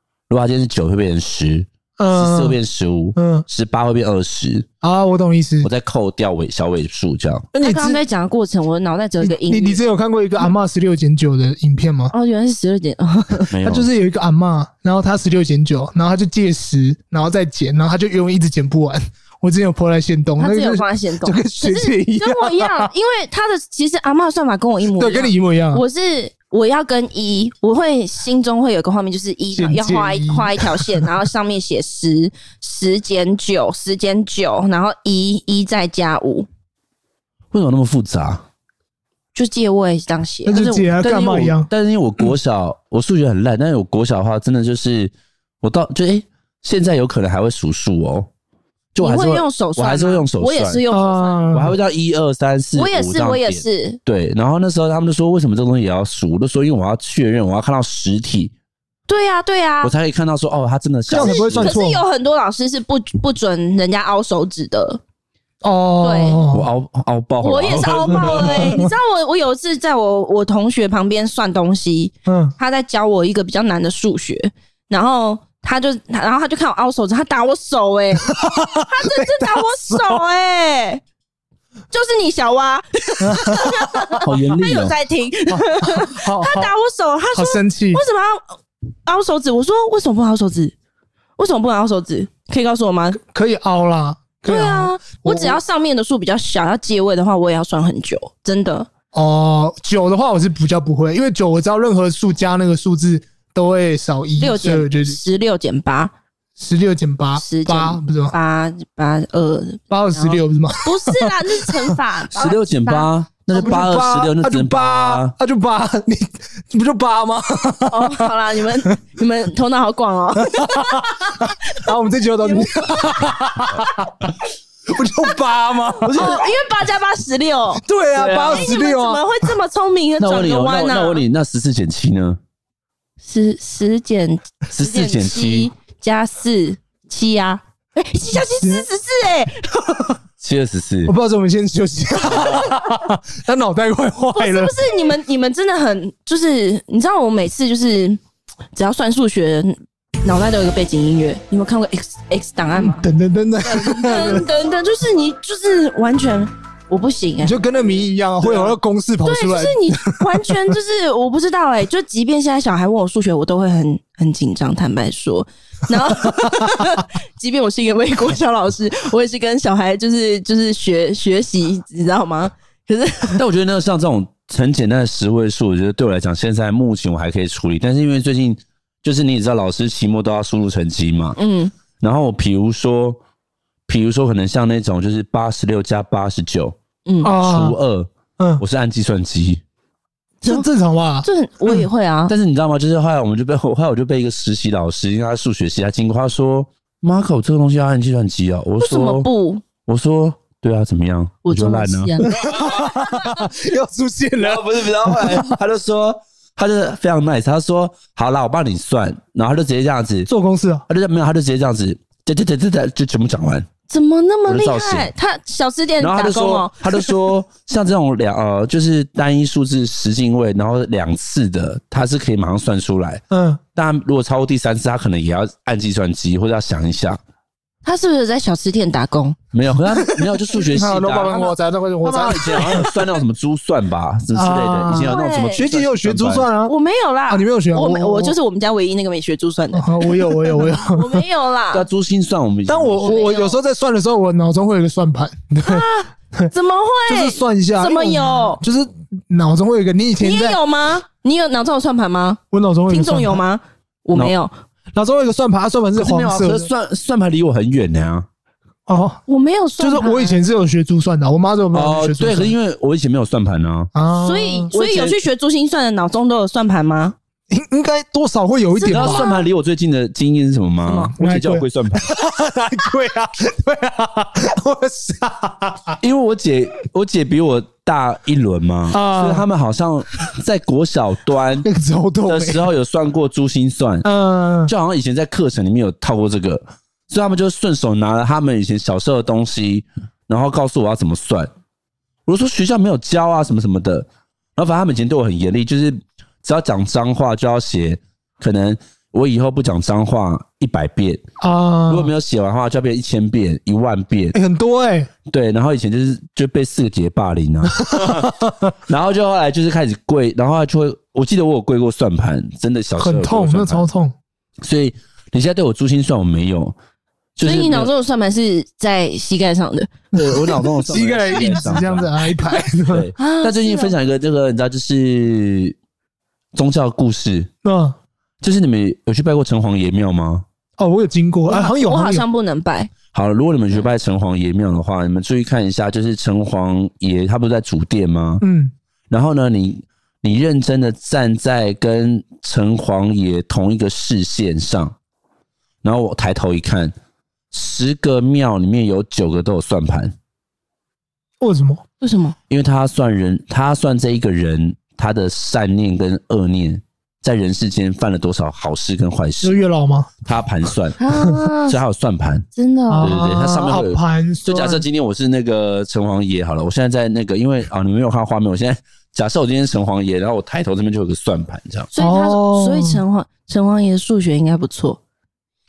如果它今天是九，会变成十；十四会嗯变十五，嗯十八会变二十，啊，我懂意思我。再扣掉尾小尾数这 样。那他你刚刚之在讲的过程，我脑袋只有一个音你你之乐。前有看过一个阿嬷十六减九的影片吗？哦，原来是十二减，没有，他就是有一个阿嬷，然后她十六减九，然后她就借十，然后再减，然后她就永远一直减不完。我之前有泼在线洞，他那只个有就是放在先动就，跟学姐一样跟，我一样，因为他的其实阿嬷的算法跟我一模一样，对，跟你一模一嗯样。我是我要跟一，我会心中会有个画面，就是一简介要画一一画一条 线，然后上面写十十减九，十减九，然后一一再加五，为什么那么复杂？就借位这样写那。就但是姐啊，但是干因为嘛我一样？但是因为我国 小我数学很烂，但是我国小的话，真的就是我到就诶、现在有可能还会数数哦，就我还你是用手我算吗，还是会用手算，我也是用手算，啊，我还会到一二三四，我也5这是，样我也点。是。对，然后那时候他们就说，为什么这个东西也要数？我就说，因为我要确认，我要看到实体，对呀，对呀我。才可以看到说，哦，他真的像这样才不会是算可错是有很多老师是不不准人家凹手指的，哦，我凹凹爆了，我也是凹爆了、欸。你知道我我有一次在我我同学旁边算东西，嗯，他在教我一个比较难的数学，然后他就，然后他就看我凹手指，他打我手、欸，他真是打我手、欸，就是你小蛙，好严他厉有哦。在听，好好他打我手，他好说生气为什么要凹手指？我说为什么不凹手指？为什么不能凹手指？可以告诉我吗？可以凹啦，可以对凹啊，我只要上面的数比较小，要借位的话，我也要算很久，真的。哦，九的话我是比较不会，因为九我知道任何数加那个数字都会少一，六所以我觉减得十六减八，十六减八10，减八不是吗？八八二，八二十六不是吗？不是啦，那是乘法。 十六减啊八，那是八二十六，那那只就能八啊，那就八，你你不就八吗？哦，好啦，你们你们头脑好广哦。然后我们这集就到 这边，不就八吗？不是，哦， 因为八加八十六，对啊，对啊八二哎十你们怎六啊么，会这么聪明？那我转问你个哦，那弯啊我呢那我？问你，那十四减七呢？十十减十四减七7，加四七呀，哎，七加七十十四哎，七二十四我。不知道怎么先休息， 他脑袋快不坏是了不。是，你们你们真的很就是，你知道我每次就是只要算数学，脑袋都有一个背景音乐。你有没有看过 X X 档案吗？等等等等， 等等等，就是你就是完全我不行哎、你就跟那谜一样啊，会有那个公式跑对，出就来是。你完全就是我不知道哎、就即便现在小孩问我数学，我都会很很紧张，坦白说。 然后，即便我是一个美国小老师，我也是跟小孩就是就是学学习，你知道吗？可是但我觉得那个像这种很简单的十位数，我觉得对我来讲，现在目前我还可以处理。但是因为最近就是你也知道，老师期末都要输入成绩嘛，嗯，然后比如说，比如说可能像那种就是八十六加八十九啊除，二，嗯，我是按计算机。这正常吧？这很我也会啊。但是你知道吗？就是后来我们就被后来我就被一个实习老师，因为他数学系，他经过他说：“Marco，这个东西要按计算机啊。”我为什么说不？：“我说对啊，怎么样？我就中烂文系了。”啊， 要出现然了，后不是，然后后来 他就说，他就非常 nice，他说好啦，我帮你算，然后他就直接这样子，做公式啊，他就没有，他就直接这样子，对对对对对，就全部讲完。怎么那么厉我的造害型？他小吃店然后打他就工哦说，，他就说，像这种两呃，就是单一数字十进位，然后两次的，他是可以马上算出来。嗯，但如果超过第三次，他可能也要按计算机或者要想一下。他是不是在小吃店打工？没有，可是他没有，就数学系的那 啊、老板我在，那个我我在以，前好像有算那种什么珠算吧，之之类的，以前有那种什么对啊学姐有学珠班算啊，我没有啦，啊，你没有学啊，我没我哦就是我们家唯一那个没学珠算的，啊，我有我有我 有，我没有啦 对啊，。珠心算我们以前但我我没有我有时候在算的时候，我脑中会有一个算盘，怎么就会？是算一下，啊哎怎么有？就是脑中会有一个，你以前你也在有吗？你有脑中有算盘吗？我脑中会有一听个算众有盘，吗？我没有，脑中有一个算盘，它算盘是可是没有黄啊，色可的是算算盘离我很远呢、啊。哦，我没有就算是盘。我以，前是有学珠算的，我妈说我们哦有学，珠对，可是算因为我以前没有算盘啊，啊，所以我所以前以有去学珠心算的，脑中都有算盘吗？应应该多少会有一你点知道吧，算盘离我最近的经验是什么什么吗？我姐叫我会算盘，难怪啊，对啊，我傻，因为我姐我姐比我大一轮嘛，啊所以他们好像在国小端那个头痛的欸，时候有算过珠心算，嗯，就好像以前在课程里面有套过这个，所以他们就顺手拿了他们以前小时候的东西，然后告诉我要怎么算。我就说学校没有教啊，什么什么的。然后反正他们以前对我很严厉，就是只要讲脏话就要写，可能我以后不讲脏话一百遍，啊，如果没有写完的话就要变一千遍、一万遍。欸很多哎，对，然后以前就是就被四个姐霸凌 啊，然后就后来就是开始跪，然后后来就会，我记得我有跪过算盘，真的小时候有很跪过痛，算那盘超痛。所以你现在对我珠心算我没有，就所是以你没有脑中的算盘是在膝盖上的对我脑中有算膝盖一直这样子。挨一排，对，啊那最近分，享一个这个你知道就是宗教故事，嗯，就是你们有去拜过城隍爷庙吗？哦，我有经过，啊，好像是哦有，我好有像不能拜。好，如果你们去拜城隍爷庙的话，你们注意看一下，就是城隍爷他不是在主殿吗？嗯，然后呢，你你认真的站在跟城隍爷同一个视线上，然后我抬头一看，十个庙里面有九个都有算盘。为什么？为什么？因为他算人，他算这一个人他的善念跟恶念，在人世间犯了多少好事跟坏是事，月老吗？他盘算，啊 所以，他有算盘。真的哦，对对对它上面会有啊盘就算，假设今天我是那个城隍爷好了，我现在在那个，因为啊你们没有看画面，我现在假设我今天是城隍爷，然后我抬头这边就有个算盘，这样所以他哦所以城隍城隍爷的数学应该不错，